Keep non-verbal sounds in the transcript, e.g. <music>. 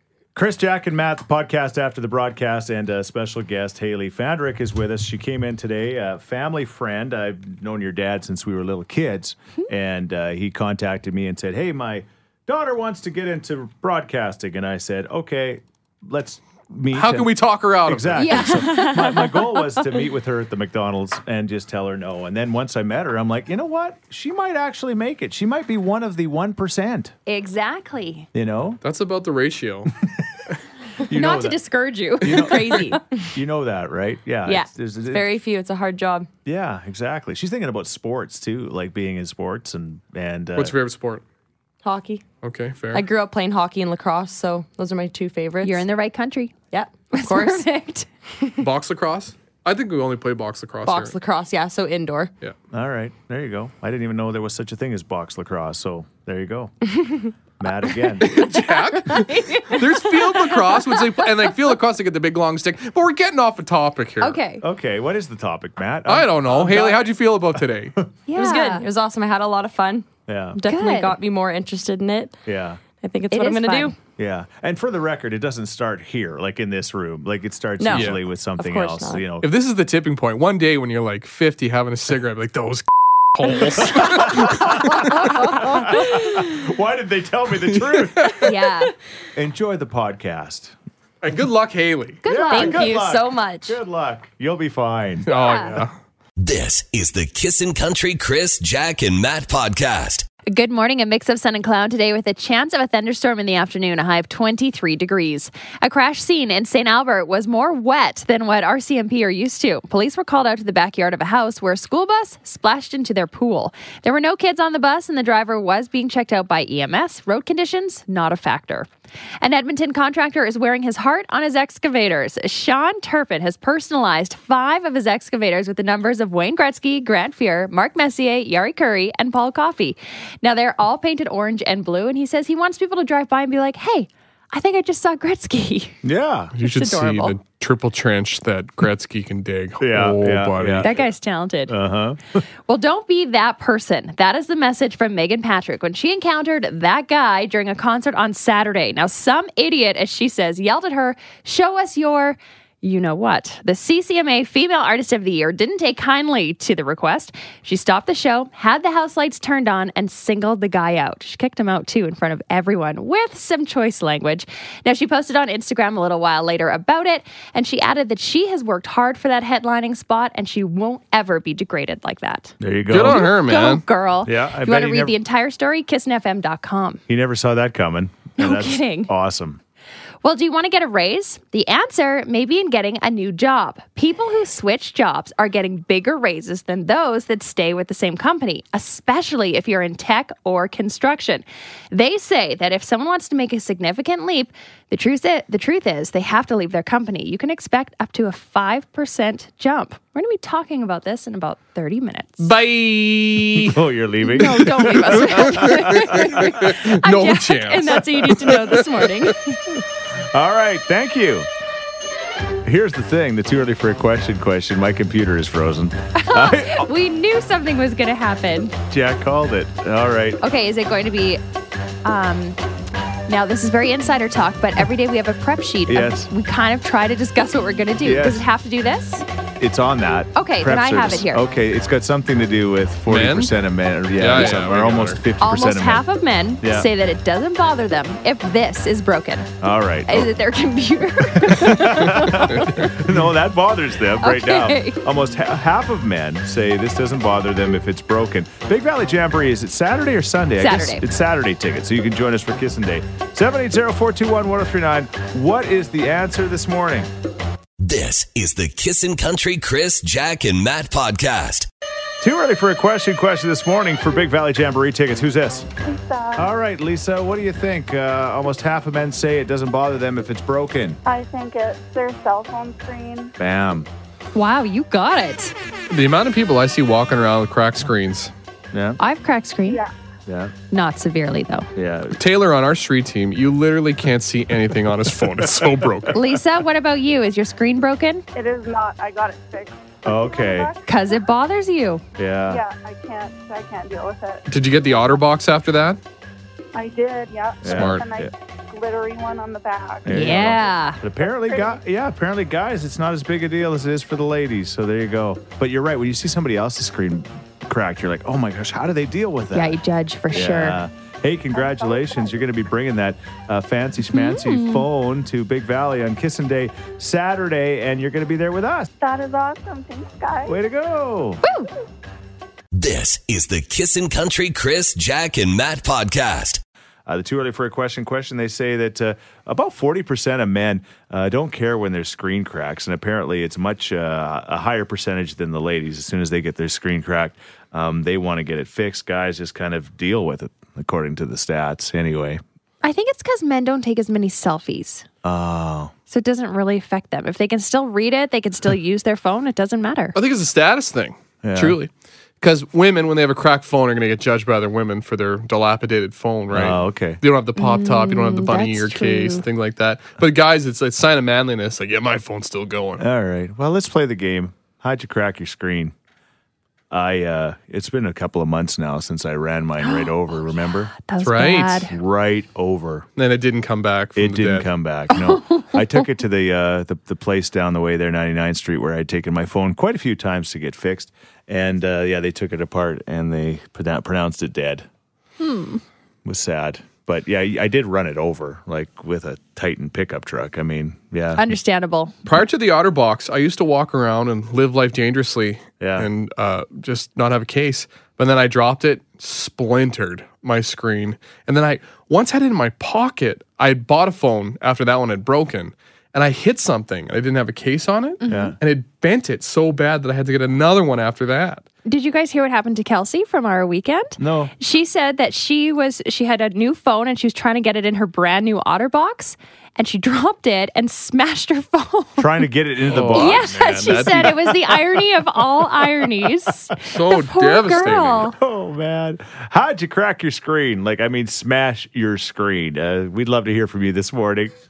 Chris, Jack, and Matt, the podcast after the broadcast, and uh, special guest Haley Fandrick is with us. She came in today, a family friend. I've known your dad since we were little kids, Hmm. and uh, he contacted me and said, Hey, my daughter wants to get into broadcasting. And I said, Okay, let's meet. How can And- we talk her out of Exactly. Yeah. So <laughs> my, <laughs> my goal was to meet with <laughs> her at the McDonald's and just tell her no. And then once I met her, I'm like, you know what? She might actually make it. She might be one of the 1%, Exactly. you know? it? That's about <laughs> the ratio. You Not know to that. discourage you. Crazy. You know that, right? Yeah. yeah. it's- It's there's- very few. It's a hard job. yeah, exactly. She's thinking about sports too, like being in sports and and uh, What's your favorite sport? Hockey. Okay, fair. I grew up playing hockey and lacrosse, so those are my two favorites. <laughs> You're in the right country. yeah, <laughs> of course. Perfect. box lacrosse? I think we only play box lacrosse. Box here. lacrosse, yeah, so indoor. yeah. All right, there you go. I didn't even know there was such a thing as box lacrosse. So there <laughs> you go. Matt again. There's field lacrosse, which they play, and like field lacrosse, they get the big long stick. But we're getting off a topic here. Okay. Okay, what is the topic, Matt? I don't know. Haley, how'd you feel <laughs> about today? Yeah. It was good. It was awesome. I had a lot of fun. Yeah, Definitely Good. got me more interested in it. yeah. I think it's It what I'm is going to fun. do. Yeah, and for the record, it doesn't start here, like in this room. Like it starts No. usually Yeah. with something course else. not. You know, if this is the tipping point, one day when you're like 50 having a cigarette, be like those <laughs> holes. why did they tell me the <laughs> truth? <laughs> Yeah. Enjoy the podcast. and good luck, Haley. Good Yeah, luck. good you luck. so much. Good luck. You'll be fine. Oh, yeah. This is the Kissin' Country Chris, Jack, and Matt podcast. Good morning. A mix of sun and cloud today with a chance of a thunderstorm in the afternoon, a high of 23 degrees. A crash scene in St. Albert was more wet than what RCMP are used to. Police were called out to the backyard of a house where a school bus splashed into their pool. There were no kids on the bus, and the driver was being checked out by EMS. Road conditions, not a factor. An Edmonton contractor is wearing his heart on his excavators. Sean Turpin has personalized five of his excavators with the numbers of Wayne Gretzky, Grant Fuhr, Mark Messier, Yari Curry, and Paul Coffey. Now they're all painted orange and blue, and he says he wants people to drive by and be like, hey, I think I just saw Gretzky. <laughs> <laughs> Yeah. You should see the adorable. triple trench that Gretzky can dig. Yeah, oh, yeah, buddy. yeah. That guy's talented. Uh huh. well, don't be that person. That is the message from Megan Patrick when she encountered that guy during a concert on Saturday. Now, some idiot, as she says, yelled at her, Show us your. You know what? The CCMA Female Artist of the Year didn't take kindly to the request. She stopped the show, had the house lights turned on, and singled the guy out. She kicked him out too in front of everyone with some choice language. Now, she posted on Instagram a little while later about it, and she added that she has worked hard for that headlining spot and she won't ever be degraded like that. There you go. Good on her, man. Go, girl. Yeah, I If bet you want to he read never- the entire story, kissinfm.com. He never saw that coming. No that's kidding. Awesome. <laughs> Well, do you want to get a raise? The answer may be in getting a new job. People who switch jobs are getting bigger raises than those that stay with the same company, especially if you're in tech or construction. They say that if someone wants to make a significant leap, the truth is, the truth is they have to leave their company. You can expect up to a 5% jump. We're going to be talking about this in about 30 minutes. Bye. Oh, you're leaving? No, don't leave us. <laughs> I'm no Jack, chance. And that's what you need to know this morning. All right. Thank you. Here's the thing the too early for a question question. My computer <laughs> is frozen. I- we knew something was going to happen. Jack called it. All right. Okay, is it going to be? Um, now this is very insider talk, but every day we have a prep sheet. of- Yes. we kind of try to discuss what we're going to do. Yes. Does it have to do this? It's on that. Okay, Prep then I have service. it here. Okay, it's got something to do with 40% of men. Or, yeah, Yeah, or yeah, something, we or got almost it. 50% of Almost men. half of men Yeah. say that it doesn't bother them if this is broken. All right. <laughs> <laughs> Is it their computer? no, that bothers them right Okay. now. Almost ha- half of men say this doesn't bother them if it's broken. Big Valley Jamboree, is it Saturday or Sunday? I guess Saturday. it's Saturday tickets, so you can join us for Kissing Day. 780-421-1039. What is the answer this morning? This is the Kissin' Country Chris, Jack, and Matt podcast. Too early for a question question this morning for Big Valley Jamboree tickets. Who's this? All right, Lisa, what do you think? Uh, almost half of men say it doesn't bother them if it's broken. I think it's their cell phone screen. Bam. wow, you got it. The amount of people I see walking around with cracked screens. Yeah, I've cracked screen. Yeah. yeah, Not severely though. yeah. Taylor on our street team, you literally can't see <laughs> anything on his phone. It's so broken. Lisa, what about you? Is your screen broken? It is not. I got it fixed. Okay. because it bothers you. Yeah. Yeah, I can't. I can't deal with it. Did you get the otter box after that? I did. Yeah. Smart. A nice glittery one on the back. There you go. Yeah. But apparently, guy, yeah, apparently, guys, it's not as big a deal as it is for the ladies. So there you go. But you're right. When you see somebody else's screen cracked, you're like, oh my gosh, how do they deal with that? Yeah, you judge for Yeah. sure. Hey, congratulations. You're going to be bringing that uh, fancy schmancy phone to Big Valley on Kissin' Day Saturday, and you're going to be there with us. That is awesome. Thanks, guys. Way to go. This is the Kissin' Country Chris, Jack, and Matt podcast. Uh, the too early for a question question. They say that uh, about forty percent of men uh, don't care when their screen cracks, and apparently it's much uh, a higher percentage than the ladies. As soon as they get their screen cracked, um, they want to get it fixed. Guys just kind of deal with it, according to the stats. Anyway, I think it's because men don't take as many selfies. Oh. So it doesn't really affect them. If they can still read it, they can still use their phone. It doesn't matter. I think it's a status thing, truly. Because women, when they have a cracked phone, are going to get judged by other women for their dilapidated phone, right? Oh, okay. They don't have the pop top, you don't have the bunny Mm, that's ear case, true. thing like that. But guys, it's a sign of manliness. Like, yeah, my phone's still going. all right. Well, let's play the game. How'd you crack your screen? I uh, it's been a couple of months now since I ran mine right over. Remember? That was right. bad. Right over. Then it didn't come back. From It the didn't dead. come back. No, I took it to the, uh, the the place down the way there, 99th Street, where I'd taken my phone quite a few times to get fixed. And uh, yeah, they took it apart and they pronoun- pronounced it dead. Hmm. Was sad, but yeah, I did run it over like with a Titan pickup truck. I mean, yeah, Understandable. Prior to the otter box, I used to walk around and live life dangerously Yeah. and uh, just not have a case. But then I dropped it, splintered my screen. And then I once had it in my pocket. I had bought a phone after that one had broken and I hit something and I didn't have a case on it. Mm-hmm. Yeah. And it bent it so bad that I had to get another one after that. Did you guys hear what happened to Kelsey from our weekend? No. She said that she was she had a new phone and she was trying to get it in her brand new OtterBox and she <laughs> dropped it and smashed her phone. trying to get it into the <laughs> Oh. box. <laughs> yeah, man, she that'd said it was the irony of all ironies. So the poor devastating. girl. Oh man, how'd you crack your screen? Like, I mean, smash your screen. Uh, we'd love to hear from you this morning.